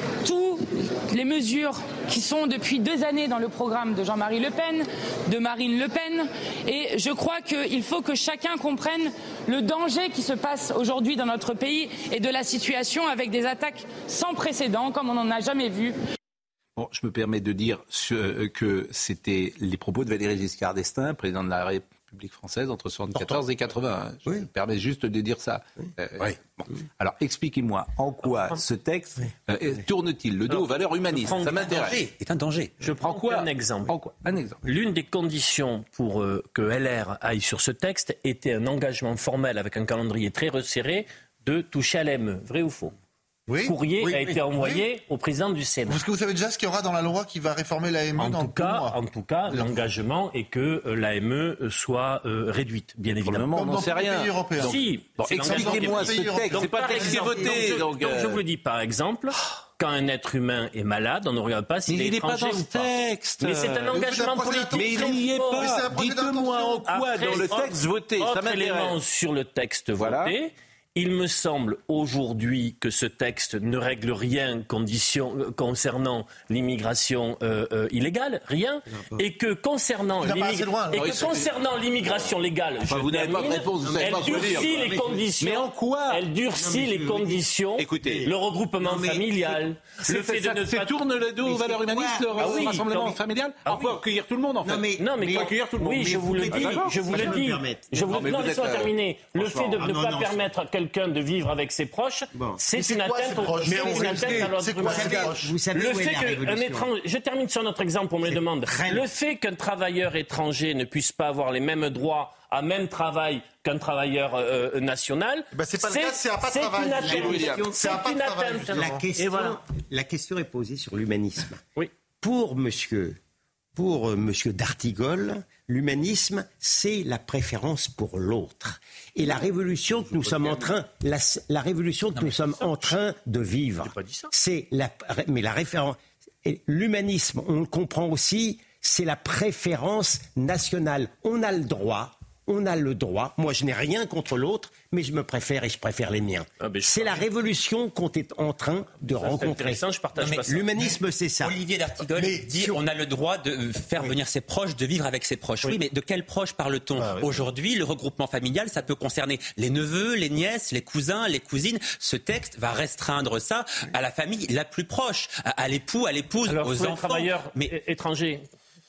toutes les mesures qui sont depuis deux années dans le programme de Jean-Marie Le Pen, de Marine Le Pen. Et je crois qu'il faut que chacun comprenne le danger qui se passe aujourd'hui dans notre pays et de la situation avec des attaques sans précédent, comme on n'en a jamais vu. Bon, je me permets de dire ce- euh, que c'était les propos de Valéry Giscard d'Estaing, président de la République française, entre 74 et 80. Je me permets juste de dire ça. Euh, bon. Alors, expliquez-moi, en quoi ce texte euh, tourne-t-il le dos aux valeurs humanistes? Ça m'intéresse. un danger. Je prends quoi un exemple. En quoi? Un exemple. L'une des conditions pour euh, que LR aille sur ce texte était un engagement formel avec un calendrier très resserré de toucher à l'AME. Vrai ou faux? Oui, courrier oui, a été envoyé au président du Sénat. Est-ce que vous savez déjà ce qu'il y aura dans la loi qui va réformer l'AME en dans tout cas, mois En tout cas, l'engagement est que euh, l'AME soit euh, réduite, bien évidemment. on n'en sait rien. Si, Bon, expliquez-moi ce texte. C'est pas texte qui est voté, Donc, je, donc, donc je euh, vous le dis, par exemple, quand un être humain est malade, on ne regarde pas s'il Mais est il n'est pas dans ou pas. texte. Mais c'est un engagement politique. Mais il n'y est pas. Dites-moi en quoi Après, dans le texte voté. Ça Autre m'intéresse. élément sur le texte Voilà. voté. Il me semble aujourd'hui que ce texte ne règle rien condition- euh, concernant l'immigration euh, euh, illégale, rien, et que concernant l'immigration légale, Enfin, je vous n'avez pas de réponse, vous savez elle pas durcit les Mais- conditions. mais en quoi Elle durcit les conditions. Écoutez. le regroupement Non, mais familial, le fait de ça, ne c'est pas tourne le dos aux valeurs humanistes, le Ah oui, rassemblement mais- familial. Ah On peut oui. accueillir tout le monde en fait. Non, mais- non, mais quand- accueillir tout le monde. oui, Mais je vous le dis, Ah, je vous le dis. Je vous mais êtes, euh, terminer. Le fait de ah ne pas permettre à quelqu'un de vivre avec ses proches, Bon. c'est une quoi, atteinte Mais on une sait- atteinte à l'ordre Le fait la qu'un étranger, je termine sur notre exemple, on me le demande. Le fait qu'un travailleur étranger ne puisse pas avoir les mêmes droits à même travail qu'un travailleur euh, euh, national, Ben, c'est pas le cas, c'est un pas de c'est travail. c'est une atteinte. La question, voilà. la question est posée sur l'humanisme. Oui. Pour monsieur, pour euh, monsieur D'Artigol, l'humanisme, c'est la préférence pour l'autre. Et la révolution que nous sommes en train, la, la révolution que nous sommes en train de vivre, c'est la, mais la référence, l'humanisme, on le comprend aussi, c'est la préférence nationale. On a le droit. On a le droit, moi je n'ai rien contre l'autre, mais je me préfère et je préfère les miens. Ah, ben, c'est la révolution qu'on est en train de Ça, c'est rencontrer. je partage Non, mais pas ça. L'humanisme, c'est ça. Olivier D'Artigol dit sur- on a le droit de faire venir ses proches, de vivre avec ses proches. Oui, mais de quels proches parle-t-on Ah, oui. Aujourd'hui, le regroupement familial, ça peut concerner les neveux, les nièces, les cousins, les cousines. Ce texte va restreindre ça à la famille la plus proche, à, l'époux, à l'épouse, Alors, aux pour les enfants. travailleurs Mais étrangers,